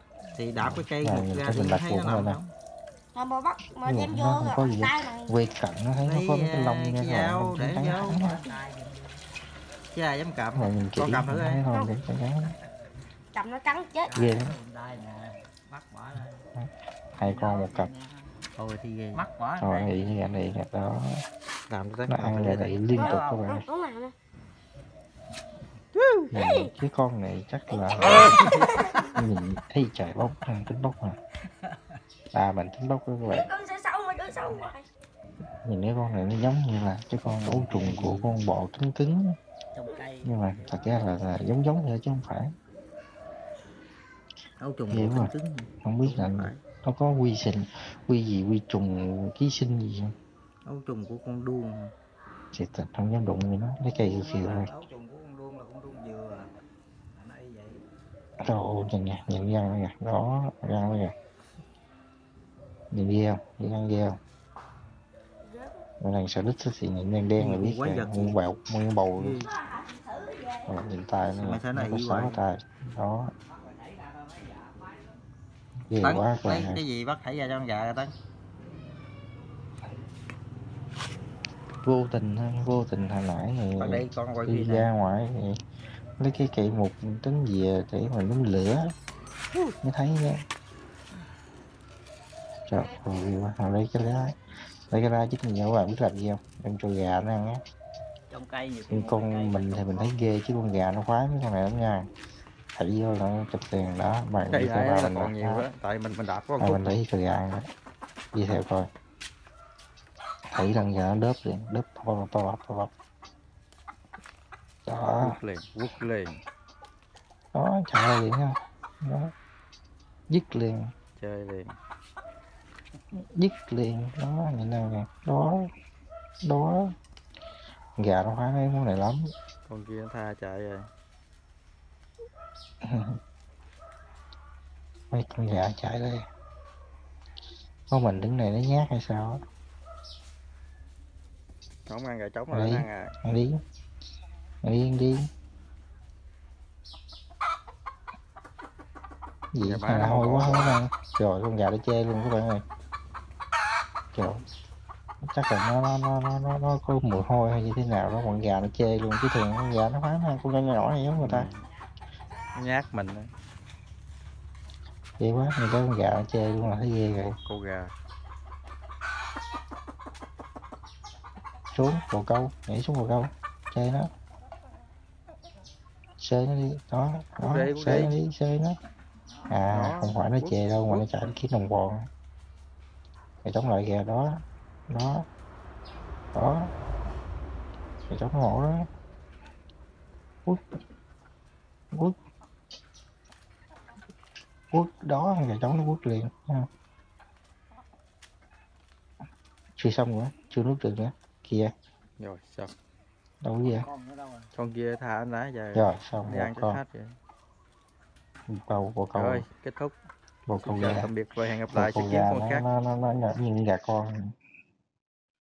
thì đạp cái cây Này, một ra thì mình nó đặt thấy nó nằm nè. không mà mà bắt mà Nhưng đem nó vô rồi tay này. Quay cận nó thấy nó có mấy cái lông à, nha bạn dao không để trắng vô. chứ ai dám cầm. Rồi nhìn kỹ con cầm thử thấy đi. không để cho ngán cầm nó cắn chết. Ghê lắm. Đây nè bắt bỏ đây hai con một cặp. Thôi thì ghê. Mắt bỏ rồi thì như này là đó. Làm cho nó ăn là đẩy liên tục các bạn. nhìn cái con này chắc là nhìn thấy trời bốc ăn tính bốc mà à mình tính đó các bạn con sẽ sâu mà con sâu hoài nhìn cái con này nó giống như là cái con ấu trùng của con bọ cứng cứng. Trong cây. Nhưng mà thật ra là, là giống giống vậy chứ không phải. Ấu trùng bộ quá. cứng cứng. Không biết là nó có quy sinh quy gì quy trùng ký sinh gì không? Ấu trùng của con đuông. Thì thật không dám đụng với nó. Lấy cây khều khều thôi. ấu trùng của con đuông là con đuông dừa. Nó y vậy. Rồi, nhìn nè, nhìn răng đó kìa, đó, răng đó kìa Nhìn răng ghê không? Mỗi lần sợ đít thì nhìn đen đen là biết giật. nguyên bầu, nguyên bầu luôn. Ghê. Rồi, nhìn tay nó thấy có sáu tay, đó. Ghê tấn quá bạn cái gì bắt thảy ra cho con gà ra tấn? Vô tình vô tình hồi nãy thì đây con quay đi ra nè. ngoài thì lấy cái cây mục tính về để mà nấm lửa. Mới thấy đó trời quá Thôi lấy cái lá lấy cái lá chứ mình các bạn biết làm gì không? Đem cho gà nó ăn á. Trong cây nhiều Nhưng con mình thì mình thấy ghê chứ con gà nó khoái mấy con này lắm nha. Thảy vô là nó chụp tiền đó bạn cái đi theo này ba là mình còn nhiều á. tại mình mình đạp có à, mình thấy con gà ăn đó. đi theo coi. Thảy lần gà nó đớp liền đớp to to to to đó. Quất liền quất liền. Đó chạy liền ha đó. Dứt liền. Chơi liền dứt liền đó nhìn nào nè đó đó. Gà nó khoái mấy món này lắm. Con kia nó tha chạy rồi. Mấy con gà chạy đây. Có mình đứng này nó nhát hay sao á? Không ăn gà trống rồi nó ăn à. ăn đi yên đi. Gì nó hôi quá không nè trời con gà đã chê luôn các bạn ơi trời chắc là nó nó nó nó nó, nó có mùi hôi hay như thế nào đó con gà nó chê luôn chứ thường con gà nó phá con nhỏ nhỏ này giống người ta. Nhát mình ghê quá người ta con gà nó chê luôn là thấy ghê rồi cô gà. Xuống bồ câu nhảy xuống bồ câu chơi nó. Chơi nó đi đó đó đi. nó đi chơi nó. À Đó, không phải nó chê đâu mà nó chạy kiếm đồng bọn mày chống lại kìa đó. Đó. Đó. Mày chống hộ đó. Quất. Quất. Quất đó mày chống nó quất liền ha. chưa xong nữa chưa nuốt được nữa. Kìa. Rồi sao đâu có gì vậy? con ở đâu rồi. Con kia tha anh lá giờ. Rồi xong đi ăn con. hết rồi bầu bồ câu rồi kết thúc câu chào gà. tạm biệt và hẹn gặp lại sẽ câu kiếm con nó khác. nó nó nó nhỏ như gà con.